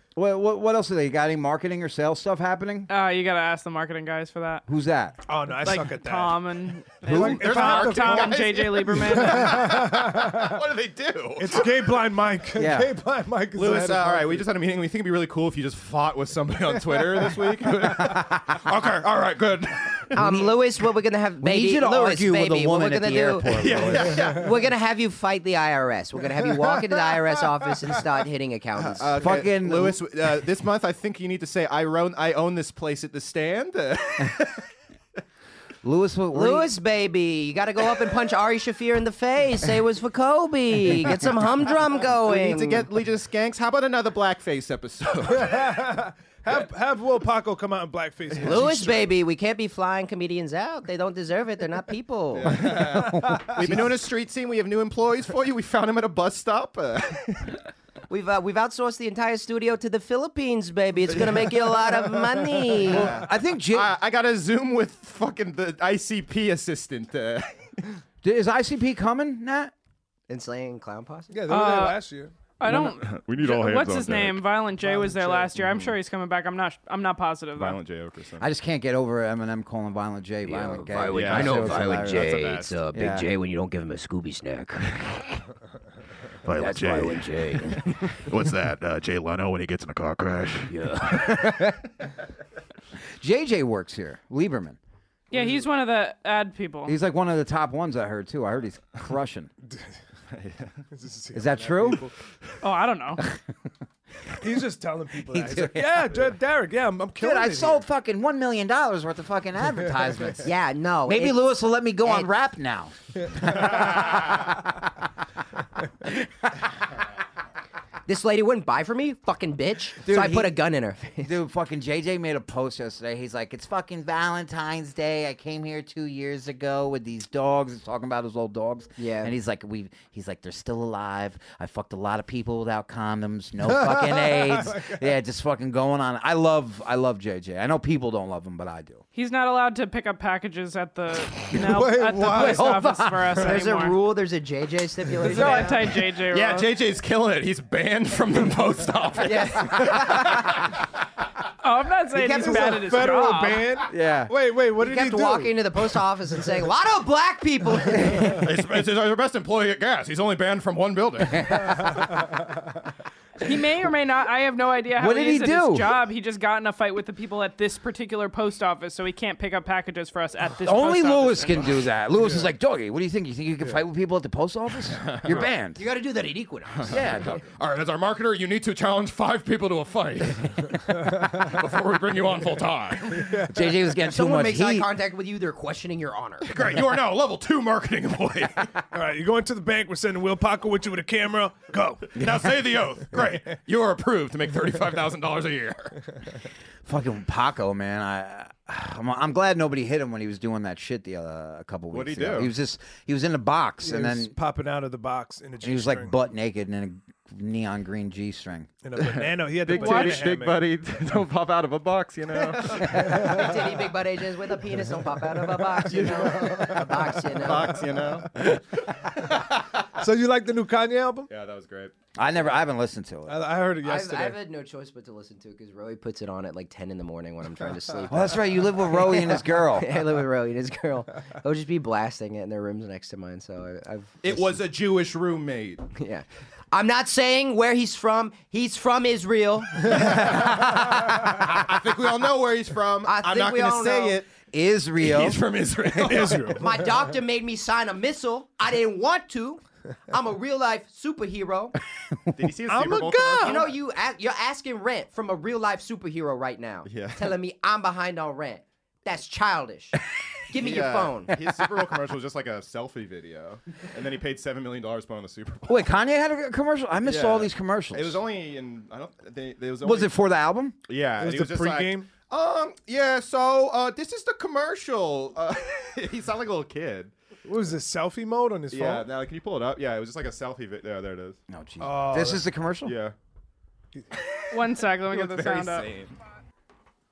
What, what what else do they got? Any marketing or sales stuff happening? Uh, you gotta ask the marketing guys for that. Who's that? Oh no, I like suck at that. Tom and, Who? and There's Tom, marketing Tom and guys. JJ Lieberman. what do they do? It's gay blind Mike. Yeah. Gay blind Mike. Is Lewis, the uh, head of all right, we marketing. just had a meeting. We think it'd be really cool if you just fought with somebody on Twitter this week. okay, all right, good. Um, Lewis, what we're gonna have, We need baby, you to Lewis, argue with a baby, what woman we're at gonna the do, airport, Yeah, Lewis. yeah, yeah. we're gonna have you fight the IRS. We're gonna have you walk into the IRS office and start hitting accountants. Uh, Lewis. Uh, this month, I think you need to say I own I own this place at the stand. Lewis, what, Lewis, baby, you gotta go up and punch Ari Shafir in the face. Say it was for Kobe. Get some humdrum going. We need to get Legion of Skanks. How about another blackface episode? have have Will Paco come out in blackface. Lewis, baby, we can't be flying comedians out. They don't deserve it. They're not people. We've been doing a street scene. We have new employees for you. We found him at a bus stop. Uh, We've uh, we've outsourced the entire studio to the Philippines, baby. It's gonna make you a lot of money. I think I, I got a Zoom with fucking the ICP assistant. Uh, Is ICP coming, Nat? Insane clown posse. Yeah, they were there last year. I No, don't. no, we need all hands What's on his deck. name? Violent J was there last Mm-hmm. year. I'm sure he's coming back. I'm not. I'm not positive. though. J. Okerson. I just can't get over Eminem calling Violent J Violent Gay. Violent- That I shit know was Violent hilarious. J. It's uh, Big Yeah. J when you don't give him a Scooby snack. Violent That's J. Violent J. What's that? Uh, Jay Leno when he gets in a car crash? Yeah. JJ works here. Lieberman. Yeah, he's one of the ad people. He's like one of the top ones I heard too. I heard he's crushing. Is Is that true? Oh, I don't know. He's just telling people He that. He's do- like, yeah, Jer- Derek. Yeah, I'm, I'm Dude, killing I it sold fucking one million dollars worth of fucking advertisements. Yeah, no. Maybe it's- Lewis will let me go on it's- rap now. This lady wouldn't buy for me, fucking bitch. so I put a gun in her face. Dude, fucking JJ made a post yesterday. He's like, it's fucking Valentine's Day. I came here two years ago with these dogs. He's talking about his old dogs. Yeah. And he's like, we. He's like, they're still alive. I fucked a lot of people without condoms. No fucking Oh AIDS. yeah, just fucking going on. I love, I love JJ. I know people don't love him, but I do. He's not allowed to pick up packages at the now at the post office for us There's anymore. a rule. There's a JJ stipulation. There's no anti-JJ rule. Yeah, JJ's killing it. He's banned from the post office. Oh, I'm not saying he's bad at his job. Yeah. Wait, wait. What he did he kept do? walking to the post office and saying, "A lot of black people." it's, it's our best employee at gas. He's only banned from one building. He may or may not. I have no idea how What he did is he at do? his job. He just got in a fight with the people at this particular post office, so he can't pick up packages for us at this. Only post office Lewis can anymore. do that. Lewis is like, doggy. What do you think? You think you can fight with people at the post office? You're banned. You got to do that at Equinox. Yeah, dog. All right, as our marketer, you need to challenge five people to a fight before we bring you on full time. JJ was getting If someone makes eye contact with you, they're questioning your honor. Great, you are now level two marketing employee. All right, you're going to the bank. We're sending Will Paco with you with a camera. Go. Now say the oath. Great, you are approved to make thirty-five thousand dollars a year. Fucking Paco, man. I. I'm, I'm glad nobody hit him when he was doing that shit the other a couple weeks What'd he ago. do? He was just he was in the box and then He's popping out of the box in a and G he was like butt naked in a neon green g string. in a banana. He had the Big banana titty, big hammock. buddy, don't pop out of a box, you know. Big titty, big butt ages with a penis don't pop out of a box, you know. A box, you know. Box, you know. So you like the new Kanye album? Yeah, that was great. I never I haven't listened to it. I, I heard it yesterday. I've, I've had no choice but to listen to it because Roey puts it on at like 10 in the morning when I'm trying to sleep. Oh, that's right. You live with Roey and his girl. I live with Roey and his girl. I'll just be blasting it, and their room's next to mine. So I, I've. It was a Jewish roommate. Yeah. I'm not saying where he's from. He's from Israel. I think we all know where he's from. I I'm think not we going to all say know. it. Israel. He's from Israel. My doctor made me sign a missile. I didn't want to. I'm a real life superhero. Did you see I'm a You know, you a- you're asking rent from a real life superhero right now. Yeah. Telling me I'm behind on rent. That's childish. Give me your Yeah. phone. His Super Bowl commercial was just like a selfie video, and then he paid seven million dollars to put on the Super Bowl. Wait, Kanye had a commercial. I missed Yeah. all these commercials. It was only in I don't. They, they was, Was only- it for the album? Yeah, It was and he the just like, pregame? um, yeah. So uh, this is the commercial. Uh, he sounded like a little kid. What was this selfie mode on his Yeah. phone? Now can you pull it up? Yeah, it was just like a selfie video. there it is. No, Jesus. Oh, this that- is the commercial. Yeah. One sec, let me get It the was very sound up. sane.